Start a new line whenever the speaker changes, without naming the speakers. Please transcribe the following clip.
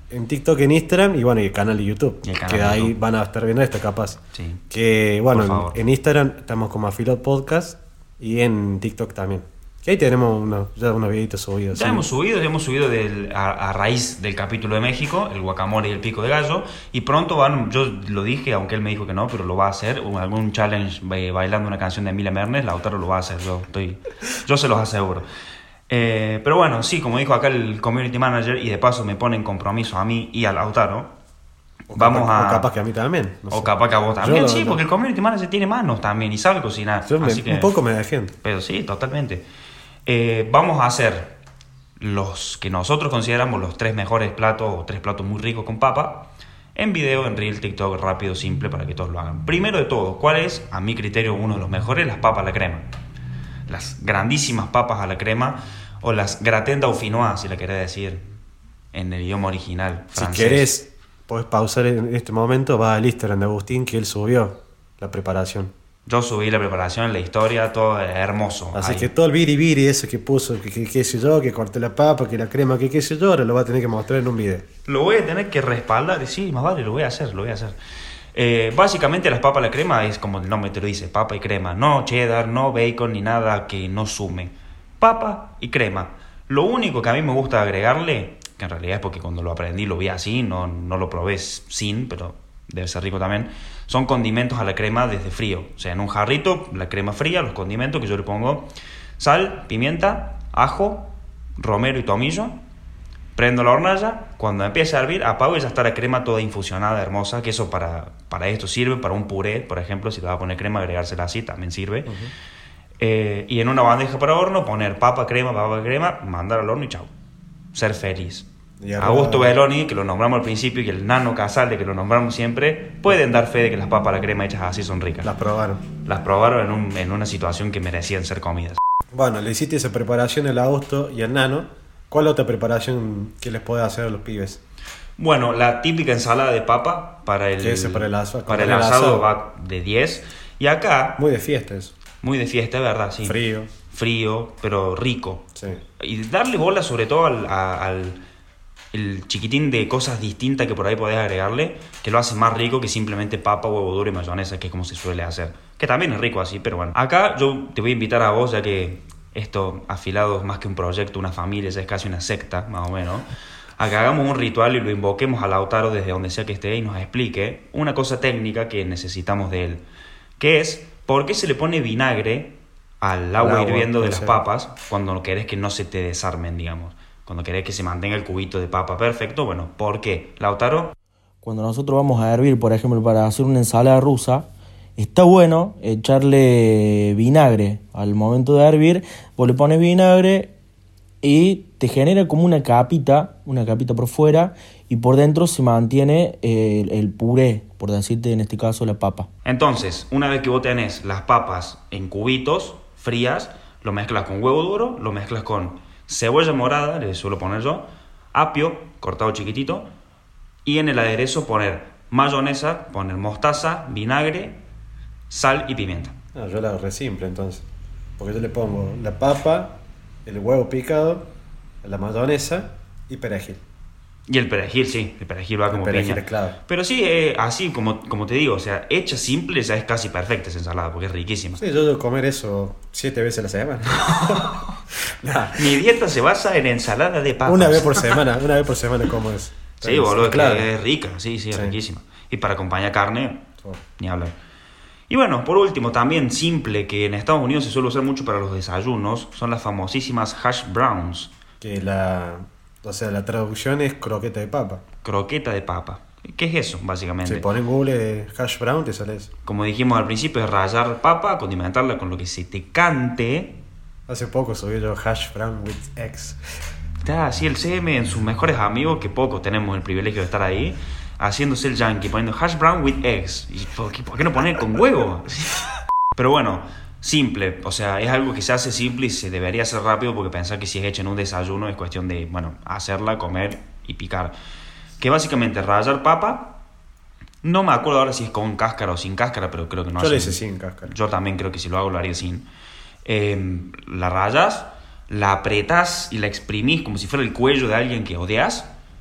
En TikTok, en Instagram y bueno, y el canal de YouTube.
El canal
que
de
ahí
YouTube.
van a estar viendo esto capaz.
Sí.
Que bueno, en, en Instagram estamos como Afilot Podcast y en TikTok también. Que ahí tenemos unos, ya unos videitos subidos.
Ya
¿sí?
hemos subido, ya hemos subido del- a, a raíz del capítulo de México, el guacamole y el pico de gallo. Y pronto van, yo lo dije, aunque él me dijo que no, pero lo va a hacer. algún challenge ba- bailando una canción de Emilia Mernes, Lautaro lo va a hacer, yo, estoy, yo se los aseguro. Eh, pero bueno, sí, como dijo acá el community manager, y de paso me pone en compromiso a mí y a Lautaro.
O
Vamos
capaz-
a.
O capaz que a mí también. no
o
sé.
capaz que a vos también,
Yo-
sí, porque el community manager tiene manos también y sabe cocinar.
Yo me-
así que-
un poco me defiendo.
pero sí, totalmente. Eh, vamos a hacer los que nosotros consideramos los tres mejores platos o tres platos muy ricos con papa en video, en reel, TikTok, rápido, simple, para que todos lo hagan. Primero de todo, ¿cuál es, a mi criterio, uno de los mejores? Las papas a la crema. Las grandísimas papas a la crema o las gratin dauphinois, si la querés decir en el idioma original.
Si
francés.
querés, podés pausar en este momento, va al Instagram de Agustín que él subió la preparación.
Yo subí la preparación, la historia, todo hermoso.
Así
ahí.
que todo el biribiri eso que puso, que, que, qué sé yo, que corté la papa, que la crema, que qué sé yo, ahora lo va a tener que mostrar en un video.
Lo voy a tener que respaldar, y sí, más vale, lo voy a hacer, lo voy a hacer. Eh, básicamente las papas la crema es como el nombre te lo dice, papa y crema. No cheddar, no bacon ni nada que no sume. Papa y crema. Lo único que a mí me gusta agregarle que en realidad es porque cuando lo aprendí lo vi así, no, no lo probé sin, pero debe ser rico también, son condimentos a la crema desde frío. O sea, en un jarrito, la crema fría, los condimentos que yo le pongo sal, pimienta, ajo, romero y tomillo. Prendo la hornalla, cuando empiece a hervir, apago y ya está la crema toda infusionada, hermosa, que eso para, para esto sirve, para un puré, por ejemplo, si te vas a poner crema, agregársela así, también sirve. Eh, y en una bandeja para horno, poner papa, crema, papa, crema, mandar al horno y chao. Ser feliz. Augusto Belloni, que lo nombramos al principio, y el Nano Casale, que lo nombramos siempre, pueden dar fe de que las papas a la crema hechas así son ricas.
Las probaron.
Las probaron en, un, en una situación que merecían ser comidas.
Bueno, le hiciste esa preparación al Augusto y al Nano. ¿Cuál otra preparación que les puede hacer a los pibes?
Bueno, la típica ensalada de papa para el,
para el, asado,
para el asado, va de 10. Y acá...
Muy de fiesta eso.
Muy de fiesta, ¿verdad? Sí.
Frío.
Frío, pero rico.
Sí.
Y darle bola sobre todo al, al el chiquitín de cosas distintas que por ahí podés agregarle, que lo hace más rico que simplemente papa, huevo duro y mayonesa, que es como se suele hacer. Que también es rico así, pero bueno. Acá yo te voy a invitar a vos, ya que esto afilado es más que un proyecto, una familia, ya es casi una secta, más o menos. A que hagamos un ritual y lo invoquemos a Lautaro desde donde sea que esté y nos explique una cosa técnica que necesitamos de él. Que es, ¿por qué se le pone vinagre al agua, hirviendo de las papas cuando querés que no se te desarmen, digamos? Cuando querés que se mantenga el cubito de papa perfecto, bueno, ¿por qué? Lautaro.
Cuando nosotros vamos a hervir, por ejemplo, para hacer una ensalada rusa, está bueno echarle vinagre al momento de hervir. Vos le pones vinagre y te genera como una capita, una capita por fuera, y por dentro se mantiene el, el, puré, por decirte en este caso la papa.
Entonces, una vez que vos tenés las papas en cubitos frías, lo mezclas con huevo duro, lo mezclas con cebolla morada, le suelo poner yo, apio cortado chiquitito, y en el aderezo poner mayonesa, poner mostaza, vinagre, sal y pimienta.
Ah, yo la hago re simple entonces. Porque yo le pongo la papa, el huevo picado, la mayonesa y perejil.
Y el perejil, sí, el perejil va como
perejil
piña.
es clave.
Pero sí, eh, así como, como te digo, o sea, hecha simple ya es casi perfecta esa ensalada porque es riquísima.
Sí, yo debo comer eso siete veces a la semana.
Nah. Mi dieta se basa en ensalada de papas.
Una vez por semana, una vez por semana como es.
Sí, boludo,
claro.
que es rica, sí, sí, es
Sí.
riquísima. Y para acompañar carne,
Oh.
ni hablar. Y bueno, por último, también simple, que en Estados Unidos se suele usar mucho para los desayunos, son las famosísimas hash browns,
Que la, o sea, la traducción es croqueta de papa.
croqueta de papa. ¿Qué es eso, básicamente?
Si pones Google hash brown, te sale eso.
Como dijimos al principio, es rallar papa, condimentarla con lo que se te cante.
Hace poco subí yo hash brown with eggs.
Está así el CM en sus mejores amigos, que pocos tenemos el privilegio de estar ahí, haciéndose el yankee, poniendo hash brown with eggs. ¿Y por qué, por qué no poner con huevo? Pero bueno, simple, o sea, es algo que se hace simple y se debería hacer rápido porque pensar que si es hecho en un desayuno es cuestión de, bueno, hacerla, comer y picar. Que básicamente rallar papa, no me acuerdo ahora si es con cáscara o sin cáscara, pero creo que no
yo le
hacen-
hice sin cáscara.
yo también creo que si lo hago lo haría sin. Eh, la rayas, la apretás y la exprimís como si fuera el cuello de alguien que odias